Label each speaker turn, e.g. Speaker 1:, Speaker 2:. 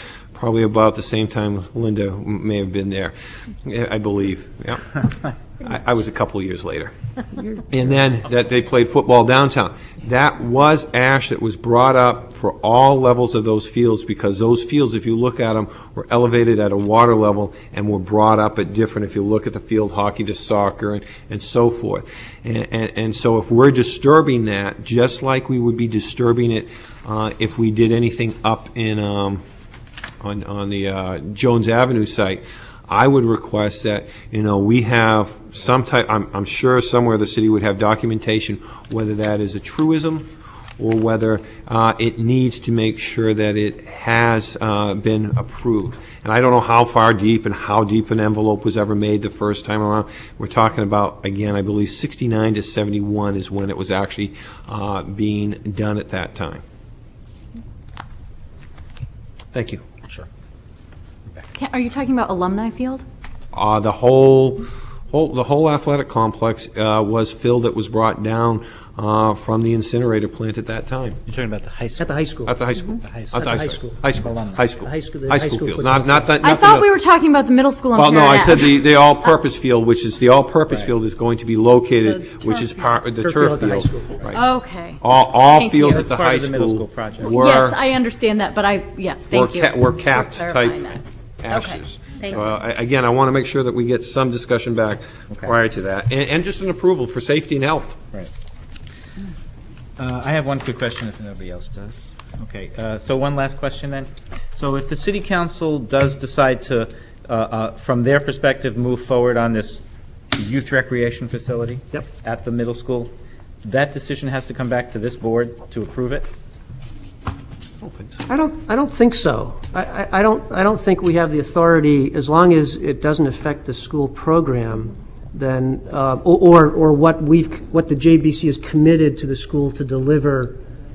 Speaker 1: Probably about the same time Linda m- may have been there, Yeah, I believe, yeah. I I was a couple of years later. And then that they played football downtown. That was ash that was brought up for all levels of those fields because those fields, if you look at them, were elevated at a water level and were brought up at different, if you look at the field hockey, the soccer, and, and so forth. And, and, and so if we're disturbing that, just like we would be disturbing it uh, if we did anything up in, um, on, on the uh, Jones Avenue site, I would request that, you know, we have some type, I'm, I'm sure somewhere the city would have documentation, whether that is a truism or whether uh, it needs to make sure that it has uh, been approved. And I don't know how far deep and how deep an envelope was ever made the first time around. We're talking about, again, I believe 69 to 71 is when it was actually uh, being done at that time. Thank you.
Speaker 2: Sure.
Speaker 3: Ca- Are you talking about alumni field?
Speaker 1: Uh, the whole, whole, the whole athletic complex uh, was filled that was brought down uh, from the incinerator plant at that time,
Speaker 2: You're talking about the high school.
Speaker 4: At the high school.
Speaker 1: at the high school.
Speaker 2: The high
Speaker 1: At
Speaker 2: school.
Speaker 1: the high school. High school,
Speaker 2: Alumni.
Speaker 1: high school.
Speaker 4: The high school- the
Speaker 1: High
Speaker 4: high
Speaker 1: school
Speaker 4: school
Speaker 1: fields, not,
Speaker 4: football
Speaker 1: not that.
Speaker 3: I
Speaker 1: not the
Speaker 3: thought
Speaker 1: other-
Speaker 3: we were talking about the middle school in
Speaker 1: Well,
Speaker 3: Paranet.
Speaker 1: no, I said the, the all-purpose field, which is the all-purpose field is going to be located,
Speaker 4: The
Speaker 1: which is
Speaker 4: turf
Speaker 1: part,
Speaker 4: field.
Speaker 1: the
Speaker 4: Turf
Speaker 1: turf
Speaker 4: field at the high
Speaker 1: field.
Speaker 4: school.
Speaker 1: Right.
Speaker 3: Okay.
Speaker 1: All, all
Speaker 3: Thank
Speaker 1: fields
Speaker 3: you.
Speaker 1: at the
Speaker 2: Part
Speaker 1: high
Speaker 2: of the middle
Speaker 1: school
Speaker 2: school project.
Speaker 1: were.
Speaker 3: Yes, I understand that, but I, yes,
Speaker 1: were
Speaker 3: thank you.
Speaker 1: ca- were
Speaker 3: for
Speaker 1: capped type
Speaker 3: clarifying that.
Speaker 1: ashes.
Speaker 3: Okay, thank
Speaker 1: So,
Speaker 3: you.
Speaker 1: I- Again, I want to make sure that we get some discussion back
Speaker 2: Okay.
Speaker 1: prior to that, and, and just an approval for safety and health.
Speaker 2: Right. Uh, I have one quick question if nobody else does. Okay, uh, so one last question then. So if the city council does decide to, uh, uh, from their perspective, move forward on this youth recreation facility?
Speaker 4: Yep.
Speaker 2: At the middle school, that decision has to come back to this board to approve it?
Speaker 1: Oh,
Speaker 4: I don't, I don't think so. I- I, I don't, I don't think we have the authority, as long as it doesn't affect the school program, then, uh, or, or- or what we've, what the JBC has committed to the school to deliver,